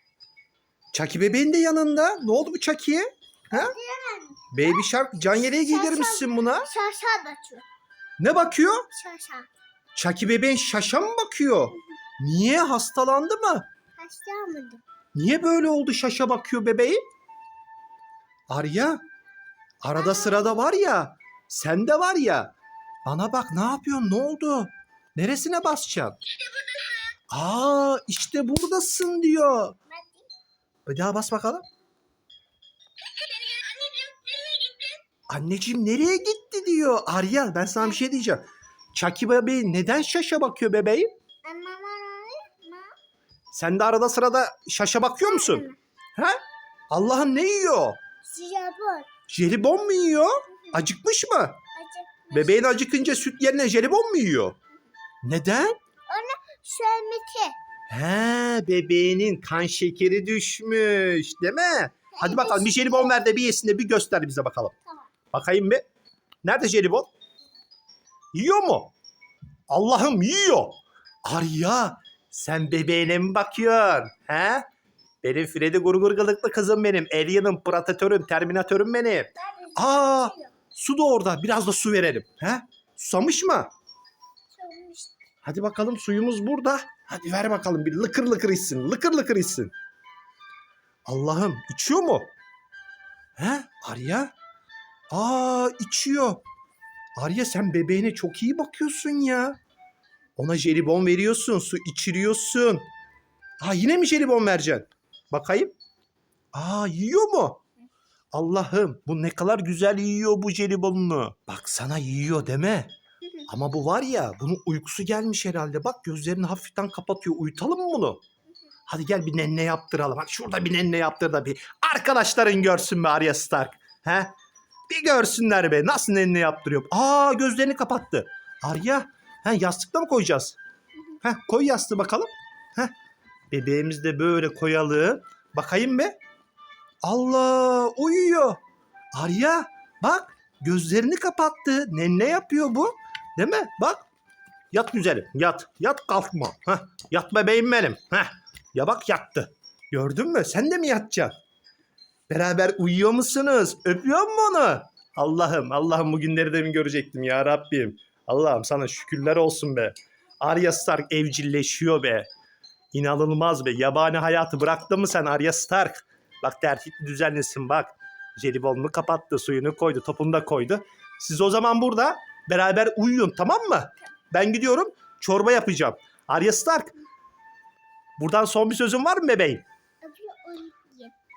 Chucky bebeğin de yanında. Ne oldu bu Chucky'ye? Ha? Baby Shark can yeleği giydirmişsin buna. Şaşa bakıyor. Ne bakıyor? Şaşa. Chucky bebeğin şaşa mı bakıyor? Niye? Hastalandı mı? Haşlayamadım. Niye böyle oldu şaşa bakıyor bebeğim? Arya, arada sırada var ya, sen de var ya. Bana bak ne yapıyorsun? Ne oldu? Neresine basacaksın? Aa, işte buradasın diyor. Bir daha bas bakalım. Anneciğim nereye gitti diyor. Arya ben sana bir şey diyeceğim. Chucky bebeği neden şaşa bakıyor bebeğim? Sen de arada sırada şaşa bakıyor musun? Ha? Allah'ım ne yiyor? Japon. Jelibon mu yiyor? Acıkmış mı? Acıkmış. Bebeğin acıkınca süt yerine jelibon mu yiyor? Neden? Şömiti. He bebeğinin kan şekeri düşmüş değil mi? Hadi bakalım bir jelibon ver de bir yesin de bir göster bize bakalım. Tamam. Bakayım bir. Nerede jelibon? Yiyor mu? Allah'ım yiyor. Arya sen bebeğine mi bakıyorsun? He? Benim Freddy gurgur gılıklı kızım benim. Alien'ım, Predator'ım, Terminatör'üm benim. Aa! Su da orada. Biraz da su verelim. He? Susamış mı? Hadi bakalım suyumuz burada. Hadi ver bakalım bir lıkır lıkır içsin. Lıkır lıkır içsin. Allah'ım içiyor mu? He? Arya? Aa içiyor. Arya sen bebeğine çok iyi bakıyorsun ya. Ona jelibon veriyorsun, su içiriyorsun. Ha yine mi jelibon vereceksin? Bakayım. Aa yiyor mu? Allah'ım bu ne kadar güzel yiyor bu jelibonunu. Baksana yiyor deme. Ama bu var ya bunun uykusu gelmiş herhalde. Bak gözlerini hafiften kapatıyor. Uyutalım mı bunu? Hadi gel bir nenne yaptıralım. Hadi şurada bir nenne yaptır da bir arkadaşların görsün be Arya Stark. He? Bir görsünler be. Nasıl nenne yaptırıyor. Aa gözlerini kapattı. Arya he, yastıkta mı koyacağız? He, koy yastığı bakalım. He. Bebeğimizi de böyle koyalım. Bakayım be. Allah uyuyor. Arya bak gözlerini kapattı. Nenne yapıyor bu. Değil mi? Bak. Yat güzelim. Yat. Yat kalkma. Heh. Yat bebeğim benim. Heh. Ya bak yattı. Gördün mü? Sen de mi yatacaksın? Beraber uyuyor musunuz? Öpüyor mu onu? Allah'ım, Allah'ım bu günleri de mi görecektim ya Rabbim? Allah'ım sana şükürler olsun be. Arya Stark evcilleşiyor be. İnanılmaz be. Yabani hayatı bıraktın mı sen Arya Stark? Bak tertipli düzenlisin bak. Jelibonunu kapattı, suyunu koydu, topunu da koydu. Siz o zaman burada beraber uyuyun tamam mı? Ben gidiyorum çorba yapacağım. Arya Stark buradan son bir sözün var mı bebeğim?